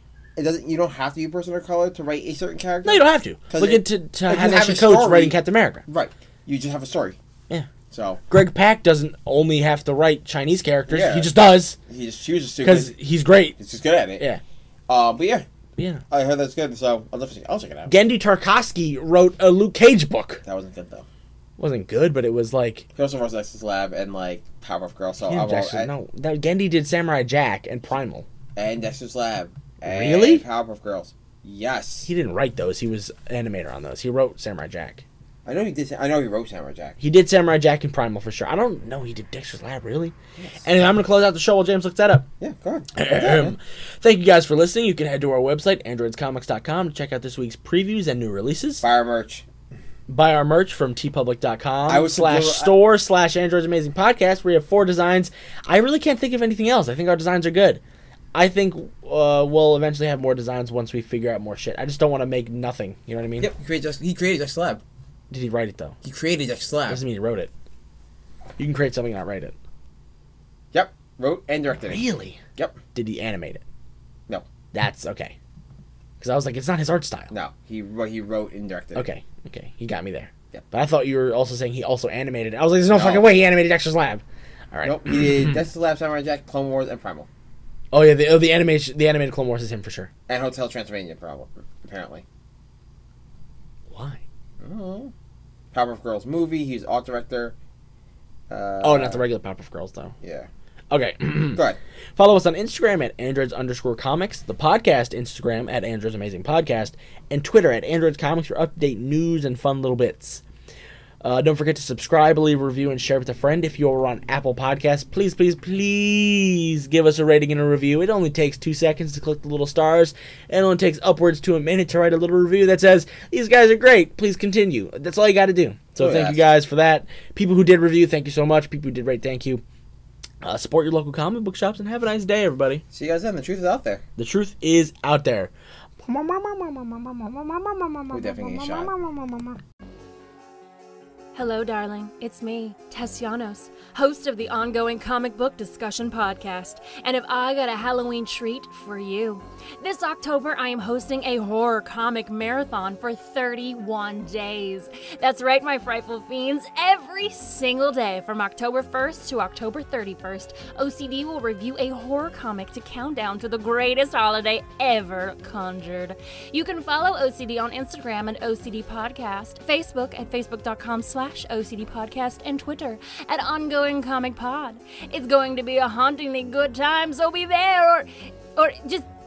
it doesn't. You don't have to be a person of color to write a certain character. No, you don't have to. 'Cause Look it- at to, to if you have Hanashi a Coates story- writing Captain America. Right. You just have a story. Yeah. So Greg Pak doesn't only have to write Chinese characters. Yeah. He just does he just chooses to because because he's great. he's just good at it. Yeah. Uh, but yeah, Yeah. I heard that's good. So I'll definitely I'll check it out. Gendy Tarkovsky wrote a Luke Cage book. that wasn't good though. Wasn't good, but it was like He also writes Nexus Lab and like Powerpuff Girl. So Yeah, I'm all, Jackson- and, no. That Gendy did Samurai Jack and Primal. and Nexus Lab. And Really? Powerpuff Girls. Yes. He didn't write those. He was animator on those. He wrote Samurai Jack. I know he did. I know he wrote Samurai Jack. He did Samurai Jack and Primal for sure. I don't know he did Dexter's Lab really. Anyway, I'm gonna close out the show while James looks that up. Yeah. Go ahead. Ahem. Thank you guys for listening. You can head to our website, androidscomics.com, to check out this week's previews and new releases. Fire merch. Buy our merch from tpublic.com I was slash supposed- store slash Android's Amazing Podcast. We have four designs. I really can't think of anything else. I think our designs are good. I think uh, we'll eventually have more designs once we figure out more shit. I just don't want to make nothing. You know what I mean? Yep. He created. He created Dexter Lab. Did he write it though? He created Dexter Lab. Doesn't mean he wrote it. You can create something and not write it. Yep. Wrote and directed. it. Really? Yep. Did he animate it? No. That's okay. Because I was like, it's not his art style. No. He wr- he wrote and directed. it. Okay, okay, he got me there. Yep. But I thought you were also saying he also animated. it. I was like, there's no, No. fucking way he animated Dexter's Lab. All right. Nope. He did Dexter Lab, Samurai Jack, Clone Wars, and Primal, Oh yeah, the oh, the animation the animated Clone Wars is him for sure. and Hotel Transylvania. Probably apparently. Why? Oh. Powerpuff Girls movie. He's art director. Uh, Oh, not the Hmm. regular Powerpuff Girls though. Yeah. Okay. Go ahead. Follow us on Instagram at androids underscore comics, the podcast Instagram at androids amazing podcast, and Twitter at androids comics for up to date news and fun little bits. Uh, don't forget to subscribe, leave a review, and share with a friend. If you're on Apple Podcasts, please, please, please give us a rating and a review. It only takes two seconds to click the little stars, and it only takes upwards to a minute to write a little review that says, These guys are great. Please continue. That's all you got to do. So Oh, thank yes. you guys for that. People who did review, thank you so much. People who did rate, thank you. Uh, support your local comic book shops and have a nice day, everybody. See you guys then. The truth is out there. The truth is out there. We definitely need a shot. Hello, darling. It's me, Tessianos, host of the ongoing comic book discussion podcast. And if I got a Halloween treat for you, this October I am hosting a horror comic marathon for 31 days. That's right, my frightful fiends. Every single day from October 1st to October 31st, OCD will review a horror comic to count down to the greatest holiday ever conjured. You can follow OCD on Instagram at OCD Podcast, Facebook at facebook.com slash OCD Podcast, and Twitter at Ongoing Comic Pod. It's going to be a hauntingly good time, so be there or, or just,